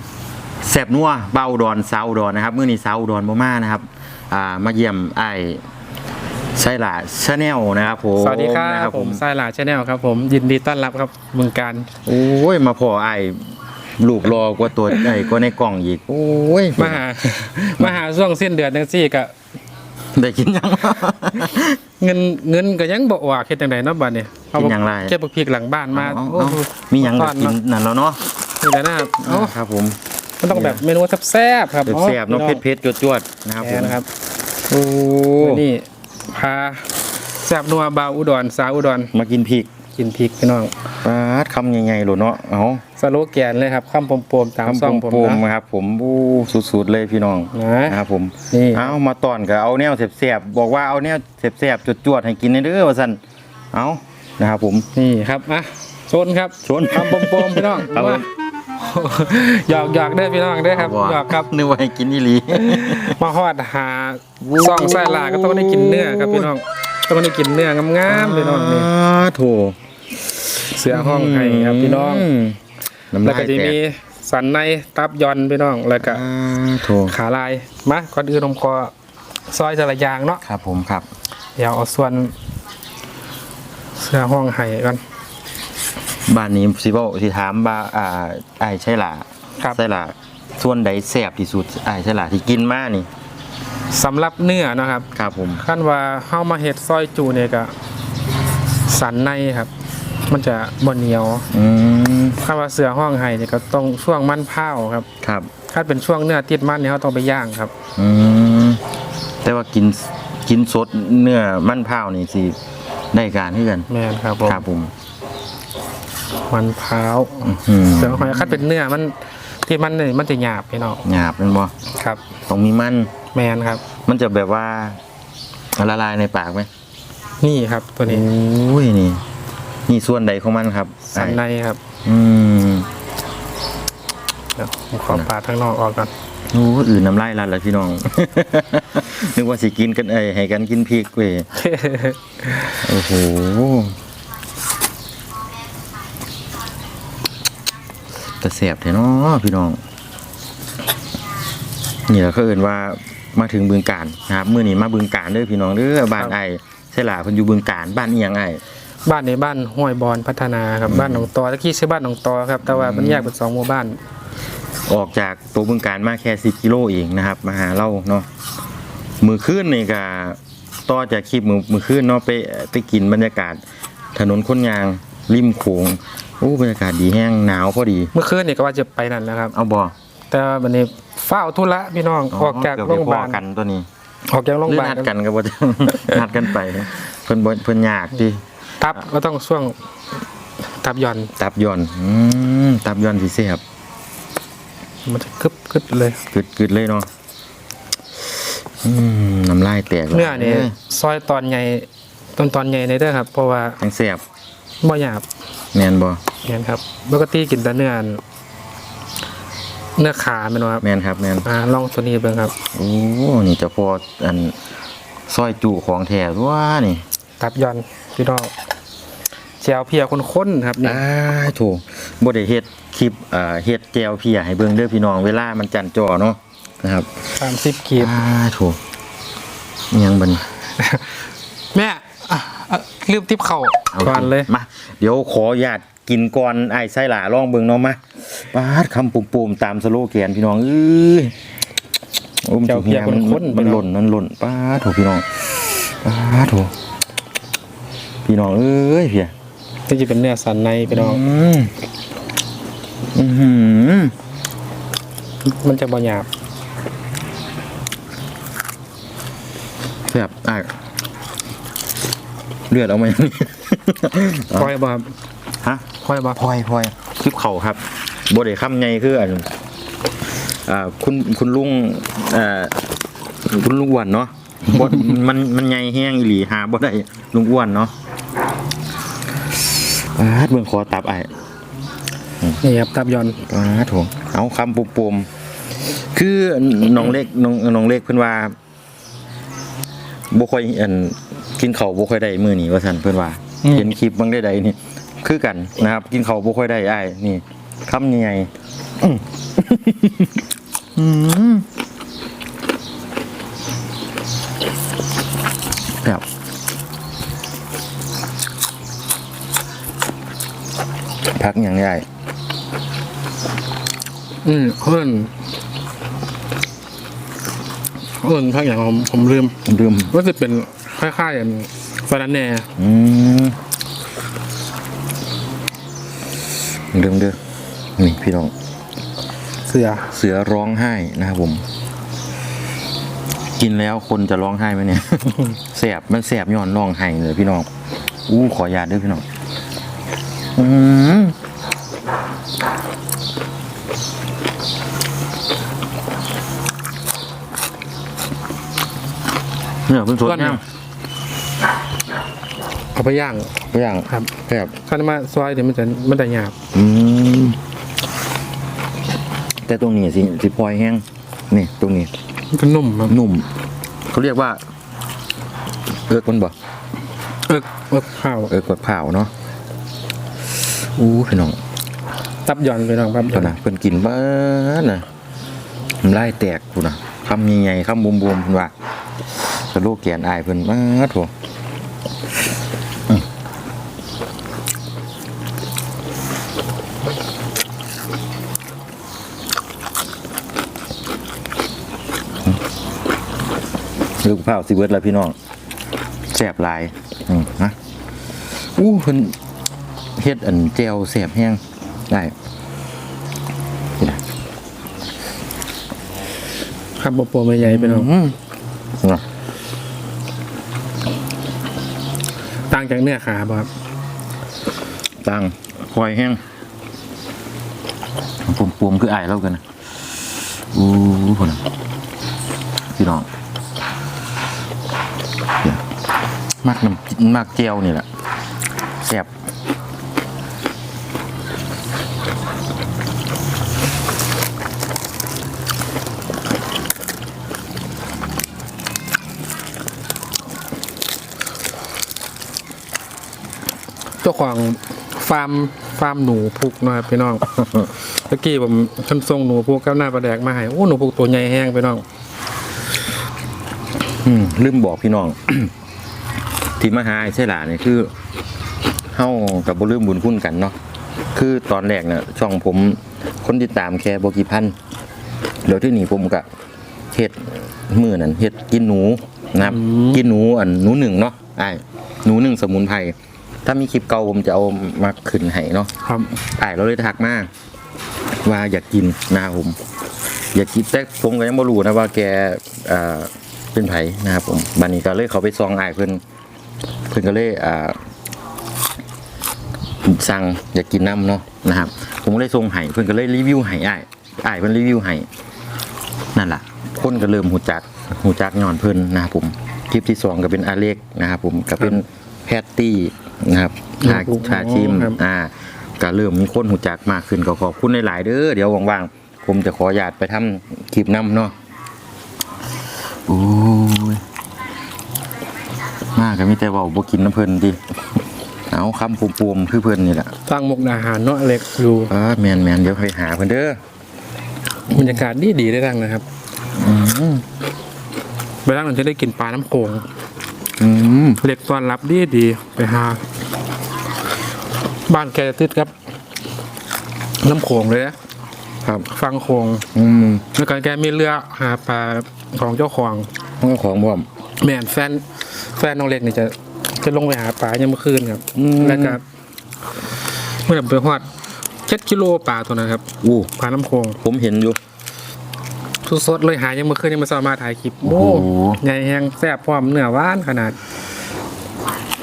แสบนัวเบาอุดอนสาวอุดอนนะครับมื้อนี้สาวอุดอนบ่มานะครับอ่ามาเยี่ยมไอ้ใช่ล่ะชาแนลนะครับผมสวัสดีครับ นะผมสายหลาชาแนลครับ ผมยินดีต้อนรับครับเมืองการโอ้ยมาพอไอ้ลูกรอกว่าตัวไอ้ก็ในกล่องอีกโอ้ยมาหามาหาช่วงสิ้นเดือนจังซี่ก็ ได้กินยัง เงินเงินก็ยังบ่ว่าเฮ็ดจังไดเนาะบัดนี้กินอย่างไร เก็บบักพริกหลังบ้านมาเอาโอ้เอามีหยังได้กินนั่นแล้วเนาะนี่แหละนะครับเอ้าครับผมมันต้องแบบเมนูแซ่บๆครับแซ่บๆเนาะพี่องเผ็ดๆจวดๆนะครับผมแซ่นะครับ โอ้วันนี่พาแซ่บนัวบาวอุดร สาวอุดร มากินพริก กินพริกพี่น้องปาดคำใหญ่ๆโหลเนาะเอาสโลแกนเลยครับคำปมๆตามคำซ่องผมปมนะๆนะครับ ผมอู้สุดๆเลยพี่น้องนะนะครับผมนี่ เอามาตอนก็เอาแนวแสบๆบอกว่าเอาแนวแสบๆจวดๆให้กินในเด้อว่าซั่นเอานะครับผม นี่ครับอะชนครับชนคำปมๆพี่น้องครับผม มาหยอกหยอกได้อพี่น้องได้อครับหยอกครับนึกว่าให้กินอีหลี มาฮอดหาซ่องไส้ลาก็ต้องได้กินเนื้อครับพี่น้องต้องได้กินเนื้องามๆพี่น้องนี่าโถ เสือห้องไห้ครับพี่น้องมน้ำแล้วลาก็ยจะแตมีกสันในตับยอนพี่น้องแล้วก็อ่าโถขาลายมาก่อนอื่นผมขอซอยแต่ละอย่างเนาะครับผมครับ เดี๋ยวเอาส่วน เสื้อห้องไห้ก่อนบ้านนี้สิเว้าสิถามว่าอ่าอ้ายใช่ล่ะครับ ใช่ล่ะส่วนใดแซ่บที่สุดอ้ายใช่ล่ะที่กินมานี่สำหรับเนื้อนะครับ ครับผมขั้นว่าเฮามาเฮ็ดซอยจูเนี่ยก็สันในครับ มันจะบ่เหนียวอืมขั้นว่าเสื้อห้องไห้เนี่ยก็ต้องช่วงมันเผาครับ ครับ ถ้าเป็นช่วงเนื้อติดมันเนี่ยเขาต้องไปย่างครับ อืมแต่ว่ากินกินสดเนื้อมันเผาวนี่สิได้การที่กันแม่นครับผมครับผมมันเผาอืมเสื้อห้อยคันเป็นเนื้อมันที่มันเนี่ยมันจะหยาบพี่น้องหยาบเป็นบ่ครับ ต้องมีมัน แมนครับ มันจะแบบว่าละลายในปากไหมนี่ครับตัวนี้โอ้ยนี่ นี่ส่วนใดของมันครับสันในอ้ายครับ อืมเดี๋ยวผมขอปาดข้างนอกออกก่อนโอ้อื่นน้ำลายรัดแล้วพี่น้อง นึกว่าสิกินกันเอ้ยให้กันกินพริกเว้ยโอ้โหแต่เสียบแท้เนาะพี่น้อง นี่แหละเขาเอ่นว่ามาถึงบึงการนะครับ มื้อนี้มาบึงการเด้อพี่น้องเด้อบ้านไอ้ใช่ล่ะเพิ่นอยู่บึงการบ้านอีหยังไอ้ บ้านในบ้านห้วยบอนพัฒนาครับบ้านหนองตอตะกี้ชื่อบ้านหนองตอครับ แต่ว่ามันแยกเป็นสองหมู่บ้าน ออกจากตัวบึงการมาแค่10กิโลเองนะครับ มาหาเราเนาะมือขึ้นนี่ก็ต่อจากคลิปมือมือขึ้นเนาะไปไปกินบรรยากาศ ถนนคนยางริมโขงโอ้บรรยากาศดีแห้งหนาวพอดี เมื่อคืนนี่ก็ว่าจะไปนั่นแหล้วครับ เอาบ่แต่ว่าวันนี้เฝ้าวธุระพี่น้องออกจากเกืบโรไปงพยาบาลพ้อกันตัวนี้ออกจากโรงพหรืยาอบาลนัดกันก็บ่ได้นัดกันไปนะเพิ่นบ่เพิ่นยากดิ ทับก็ต้องช่วงทับหย่อนตับย่อนอืมตับย่อนสิแซ่บมันจะกึบกึบเลยกึดกึดเลยเนาะอืมน้ำลายแตกแล้วเนื้อนี่ซอยตอนใหญ่ต้นตอนใหญ่ในเด้อครับ เพราะว่าทั้งแซ่บบ่หยาบแม่นบ่เห็นครับปกติกินแต่เนื้ออันเนื้อขาแม่นบ่ครับแม่นครับแม่นอ่าลองตัวนี้เบิ่งครับโอ้นี่เจะพออันซอยจุของแท้ว่านี่ ตับหย่อน พี่น้องแจวเพียข้นๆครับนี่อ้าโถบ่ได้เฮ็ดคลิปเอ่อเฮ็ดแจวเพียให้เบิ่งเด้อพี่น้องเวลามันจันจ่อเนาะนะครับสามสิบกีบอ้าโถอิหยังบัดนแม่อะอะลืมทิปเข่าก่อนเลยมา เดี๋ยวขออนุญาตกินก่อนไอ้ายไส้หลาลองเบิ่งเนาะมาปาดคำปุ่มๆตามสโลแกนพี่น้องเอ้ยโอ้มันแจวเพียมันข้นๆมันพี่หน้อล่งนมันหล่นป้าดโถพี่น้องป้าดโถ พี่น้องเอ้ยเพียที่จะเป็นเนื้อสันในพี่น้องอืมอือหือมันจะบ่หยาบแบบอะเลือดออกมาอย่างนี้คอยบ่ครับฮะคอยบ่พลอยพลอยคลิปเข่าครับบไดคำไงคืออันอ่าคุณคุณลุงอ่าคุณลุงอ้วนเนาะบมันมันไงแห้งอีหลีหาบ่ได้ลุงอ้วนเนาะ ป้าดเบิ่งคอตับไอ้นี่ครับตับหย่อนป้าดโถเอาคำปุ่มๆคือน้องเล็กน้องน้องเล็กเพิ่นว่าบ่ค่อยอันกินข้าวบ่ค่อยได้มื้อนี้ว่าซั่นเพิ่นว่าอืมเห็นคลิปบางได้ใดนี่คือกันนะครับ กินเขาวบ่ค่อยได้อ้ายนี่คำใหญ่อืมอืมแบบ พักอย่างใหญ่อืมเพื่อนเพื่อนพักอย่างผมผมลืมลืมว่าจะเป็นคล้ายๆอย่างฟาราแหน่อืมลืมเด้อนี่พี่น้อง เสือเสือร้องไห้นะครับผม กินแล้วคนจะร้องไห้ไหมเนี่ยแสบมันแสบย้อนร้องไห้เลยพี่น้องอู้ขออนุญาตด้วยพี่น้อง อืมเนี่ยเพิ่งสดย่างเอาไปย่าง ย่างครับแสบข้ามาซอยเดี๋ยวมันจะมันจะหยาบอืมแต่ตรงนี้สิสิปล่อยแห้งนี่ ตรงนี้ มันจะนุ่มครับนุ่ม เขาเรียกว่า เอิกมันบ่เอิกเอิกข้าวเอิกกดเผาวเนาะ อู้พี่น้องตับหย่อนไปน้องครับเพิ่นน่ะเพิ่นกินเบ้ดน่ะน้ำลายแตกพุ่นน่ะคำใหญ่ๆคำบวมๆเพิ่นว่าสโลแกนอายเพิ่นมาโถอืมลูกเผาวสิเบิดแล้วพี่น้องแสบหลายอืมฮะอู้เพิ่น เฮ็ดอันแจวแสบแห้งได้ครับโปรไม่ใหญ่ไปน้องอืมเนาะต่างจากเนื้อขาบ่ครับตังคอยแห้งปุ่มปุ่มๆคือไอายเล่ากันนะอู้คนน่ะพี่น้องเดี๋ยวมักน้ำมักเจียวนี่แหละแซ่บ เจ้าของฟาร์มฟาร์มหนูพุกนะครับพี่น้องตะกี้ผมฉันส่งหนูพุกกับหน้าปลาแดกมาให้โอ้หนูพุกตัวใหญ่แห้งพี่น้อง อืมลืมบอกพี่น้อง ที่มาหาไอ้เสหลาเนี่ยคือเฮากับบ่ลืมบุญคุณกันเนาะคือตอนแรกเนี่ยช่องผมคนติดตามแค่บ่กี่พันเดี๋ยวที่นี่ผมก็เฮ็ดมื้อนั้นเฮ็ดกินหนูนะครับ กินหนูอันหนูหนึ่งเนาะอ้ายหนูหนึ่งสมุนไพร ถ้ามีคลิปเก่าผมจะเอามาขึ้นให้เนาะครับอ้ายเราเลยทักมาว่าอยากกินนะครับผม อยากกินแต่ผมก็ยังบ่รู้นะว่าแกอ่าเป็นไผนะครับผมบัดนี้ก็เลยเขาไปซองอ้ายเพิ่นเพิ่นก็เลยอ่าสั่งอยากกินน้ำเนาะนะครับ ผมก็เลยส่งให้เพิ่นก็เลยรีวิวให้อ้ายอ้ายเพิ่นรีวิวให้นั่นล่ะคนก็เริ่มหูจักหูจักย้อนเพิ่นนะครับผมคลิปที่สองก็เป็นอาเล็กนะครับผมก็เป็น แพตตี้นะครับชาชาชิมอ่าก็เริ่มมีคนหูจักมากขึ้นก็ขอบคุณหลายๆเด้อเดี๋ยวว่างๆผมจะขออนุญาตไปทำคลิปน้ำเนาะโอ้ยมากก็มีแต่เว่าบ่กินน้ำเพิ่นดิเอาคำปูมๆคือเพิ่นนี่แหละตั้งมุกดาหารเนาะเล็กอยู่อ่าแมนแมนๆเดี๋ยวไปหาเพิ่นเด้อบรรยากาศดีดีๆได้ดังนะครับอืมไปดังเราจะได้กินปลาน้ำโขง อืมเล็กต้อนรับดีดีๆไปหา บ้านแกจะติดครับน้ำโขงเลยนะครับ ฟังโขงอืมแล้วก็แกมีเรือหาปลาของเจ้าของมันก็ของบ่อมแม่นแฟน แฟนน้องเล็กนี่จะจะลงไปหาปลายังเมื่อคืนครับอืมแล้วก็เมื่อไปฮอดเจ็ดกิโลปลาตัวนั้นครับอู้ปลาน้ำโขงผมเห็นอยู่ สดๆเลยหายังเมื่อคืนยังมาสามารถถ่ายคลิปโอ้โอ้โหใหญ่แห้งแซ่บพร้อมเนื้อหวานขนาด